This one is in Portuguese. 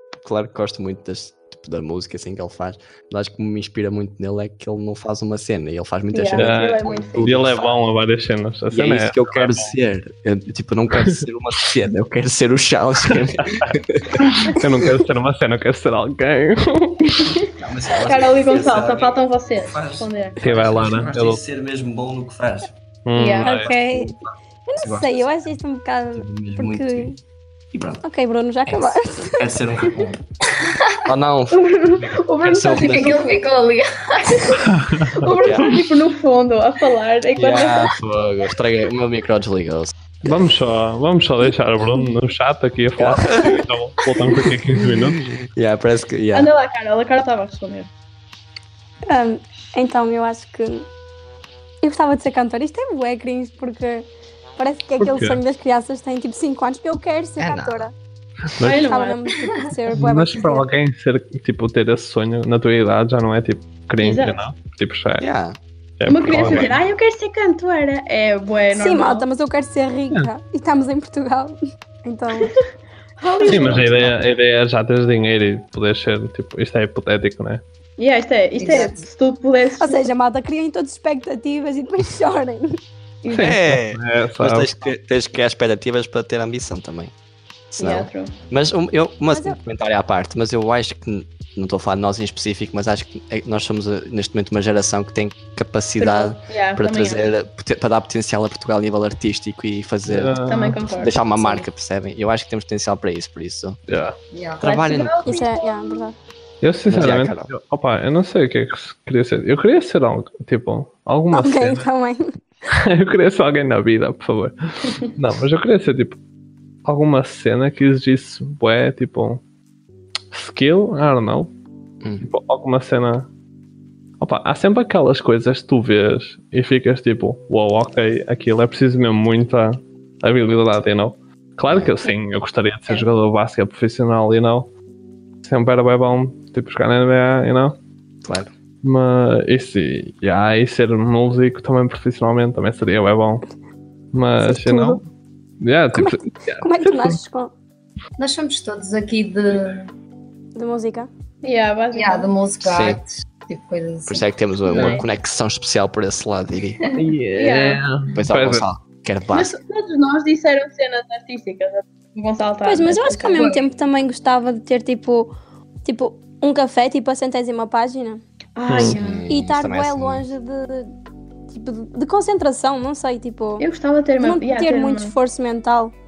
claro que gosto muito das- tipo, da música assim que ele faz, mas acho que me inspira muito nele é que ele não faz uma cena, ele faz muitas Yeah, cenas. ele é com muito tudo, E ele é sabe? bom a várias cenas. A E é cena isso que eu quero ser. Eu, tipo, eu não quero ser uma cena, eu quero ser o assim. Charles. Eu não quero ser uma cena, eu quero ser alguém. Carol e Gonçalo, só faltam vocês responder. Quem vai lá, né? Gosta Eu... de ser mesmo bom no que faz. Hum, Yeah. é. Ok. Eu Eu não gosto sei, eu dessa acho isto um bocado. Mesmo muito. Porque. E pronto, Ok, Bruno, já acabaste. quero ser um. oh não, um O Bruno está O que é que tipo, ele ficou ali? o Bruno está, tipo no fundo a falar enquanto yeah, fogo, estraguei, o meu micro desligou-se. Vamos só, vamos só deixar o Bruno no chat aqui a falar. Então, voltamos daqui a 15 minutos. Yeah, parece que. yeah. Anda lá, Carol, a Carol estava a responder. Ahm, então, eu acho que. Eu gostava de ser cantora. Isto é bué cringe, porque parece que é Por aquele quê? sonho das crianças que têm tipo 5 anos. Eu quero ser É nada. cantora. Ai, não Gostava é? mesmo tipo, de ser bué Mas para bacana. alguém ser, tipo, ter esse sonho na tua idade já não é tipo cringe, Exato. não? Tipo, já Ah, é. Yeah. é Uma criança provavelmente. dizer, ah, eu quero ser cantora. É, bué, Sim, normal. malta, mas eu quero ser rica. É. E estamos em Portugal. Então, Sim, mas a ideia, a ideia é já teres dinheiro e poderes ser, tipo, isto é hipotético, né? Yeah, isto é, isto é, Exato. se tu pudesses... ou seja, malta, criem todas as expectativas e depois chorem. É. É, Mas sabe? tens que, tens que criar expectativas para ter ambição também. Senão- Yeah, true. Mas um, eu, uma- Mas eu- um comentário à parte, mas eu acho que, n- não estou a falar de nós em específico, mas acho que eh, nós somos eh, neste momento uma geração que tem capacidade Yeah, para também trazer, eh, poten- para dar potencial a Portugal a nível artístico e fazer, Ah, acho. Também concordo. deixar uma Sim. marca, percebem? Eu acho que temos potencial para isso, por isso. yeah. Yeah. Trabalhem. né? no- Isso é, yeah, é verdade. é. Eu Mas, yeah, sinceramente, Carol. eu, opa, eu não sei o que é que se- queria ser. Eu queria ser algo, tipo, alguma ok, então, cena. também. Eu queria ser alguém na vida, por favor. Não, mas eu queria ser tipo alguma cena que exigisse bué, tipo skill, I don't know. Hum. Tipo, alguma cena. Opa, há sempre aquelas coisas que tu vês e ficas tipo, uau, ok, aquilo é preciso mesmo muita habilidade, you know? Claro que eu sim, eu gostaria de ser jogador de basquete profissional, you know? Sempre era bem bom, tipo, jogar na NBA, you know? Claro. Mas é assim, isso, yeah, e ser um músico também profissionalmente também seria bem bom. Mas Ser eu não. Yeah, tipo, yeah, Como é que tu nasces com... Nós somos todos aqui de, de música? Yeah, basicamente. yeah, de música, Sim. artes, tipo coisas Por assim. isso é que temos uma, uma Sim. conexão especial por esse lado, diria. assim? Yeah. Pois ao Pois é. Gonçalo, quer Mas base. todos nós disseram cenas artísticas. O Gonçalo está... Pois, mas eu acho que ao mesmo Foi. tempo também gostava de ter tipo, tipo um café, tipo a centésima página. Ai, yeah. e estar também é bem assim. longe de, de- tipo, de, de concentração, não sei, tipo... Eu gostava de ter uma... não yeah, ter uma- muito esforço mental.